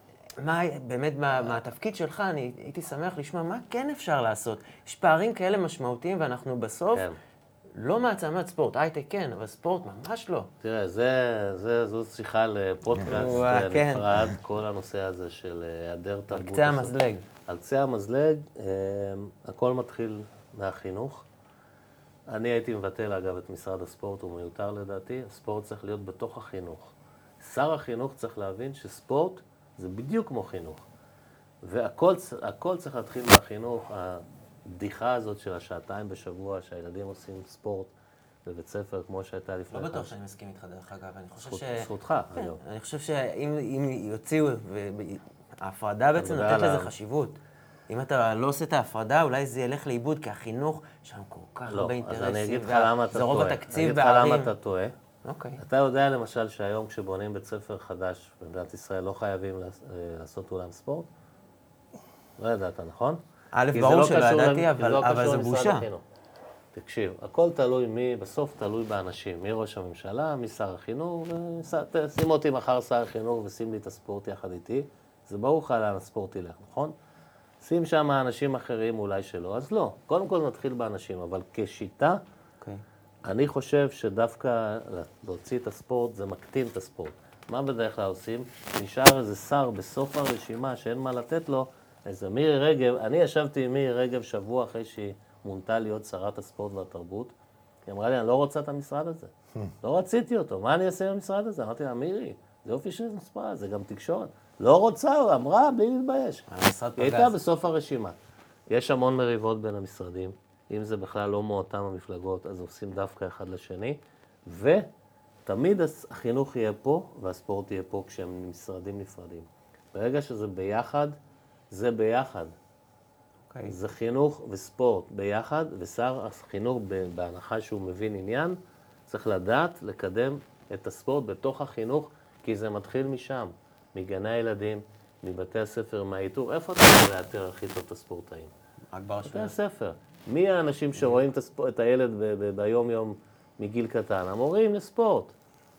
מה, באמת, מה, מהתפקיד שלך, אני הייתי שמח לשמוע מה כן אפשר לעשות. יש פערים כאלה משמעותיים, ואנחנו בסוף כן. לא מעצמת ספורט. הייטק כן, אבל ספורט ממש לא. תראה, זה, זה, זו שיחה לפודקאסט אה, כן. נפרד, כל הנושא הזה של אה, היעדר על תרבות. קצה הספורט. המזלג. על קצה המזלג, אה, הכל מתחיל מהחינוך. אני הייתי מבטל, אגב, את משרד הספורט, הוא מיותר לדעתי. הספורט צריך להיות בתוך החינוך. שר החינוך צריך להבין שספורט זה בדיוק כמו חינוך. והכל צריך להתחיל מהחינוך. הבדיחה הזאת של השעתיים בשבוע שהילדים עושים ספורט בבית ספר, כמו שהייתה לפני... לא בטוח שאני מסכים איתך, דרך אגב. אני חושב ש... זכותך, כן, אגב. אני חושב שאם אם יוציאו, ההפרדה בעצם נותנת לזה חשיבות. אם אתה לא עושה את ההפרדה, אולי זה ילך לאיבוד, כי החינוך, יש שם כל כך לא, הרבה אז אינטרסים. אני אגיד לך למה אתה זה טועה. רוב אני התקציב אגיד לך בערים. למה אתה טועה. אוקיי. אתה יודע למשל שהיום כשבונים בית ספר חדש במדינת ישראל לא חייבים לעש- לעשות אולם ספורט? לא ידעת, נכון? א', ברור לא שלא ידעתי, אבל- לא זה למשרד בושה. תקשיב, הכל תלוי מי, בסוף תלוי באנשים, מי ראש הממשלה, מי שר החינוך, שים אותי מחר שר החינוך ושים לי את הספורט יחד איתי, זה ברור לך לאן הספורט ילך, נכון? שים שם אנשים אחרים אולי שלא, אז לא. קודם כל נתחיל באנשים, אבל כשיטה, okay. אוקיי. אני חושב שדווקא להוציא את הספורט זה מקטין את הספורט. מה בדרך כלל עושים? נשאר איזה שר בסוף הרשימה שאין מה לתת לו, איזה מירי רגב, אני ישבתי עם מירי רגב שבוע אחרי שהיא מונתה להיות שרת הספורט והתרבות, היא אמרה לי, אני לא רוצה את המשרד הזה. לא רציתי אותו, מה אני אעשה עם המשרד הזה? אמרתי לה, מירי, זה יופי של מספר, זה גם תקשורת. לא רוצה, אמרה, בלי להתבייש. היא הייתה בסוף הרשימה. יש המון מריבות בין המשרדים, אם זה בכלל לא מאותם המפלגות, אז עושים דווקא אחד לשני, ותמיד החינוך יהיה פה והספורט יהיה פה כשהם משרדים נפרדים. ברגע שזה ביחד, זה ביחד. Okay. אוקיי. זה חינוך וספורט ביחד, ושר החינוך, בהנחה שהוא מבין עניין, צריך לדעת לקדם את הספורט בתוך החינוך, כי זה מתחיל משם. מגני הילדים, מבתי הספר, מהאיתור, איפה אתה יכול לאתר הכי טוב את הספורטאים? רק ברשויות. בתי הספר. מי האנשים שרואים את, הספ... את הילד ביום-יום מגיל קטן? המורים לספורט.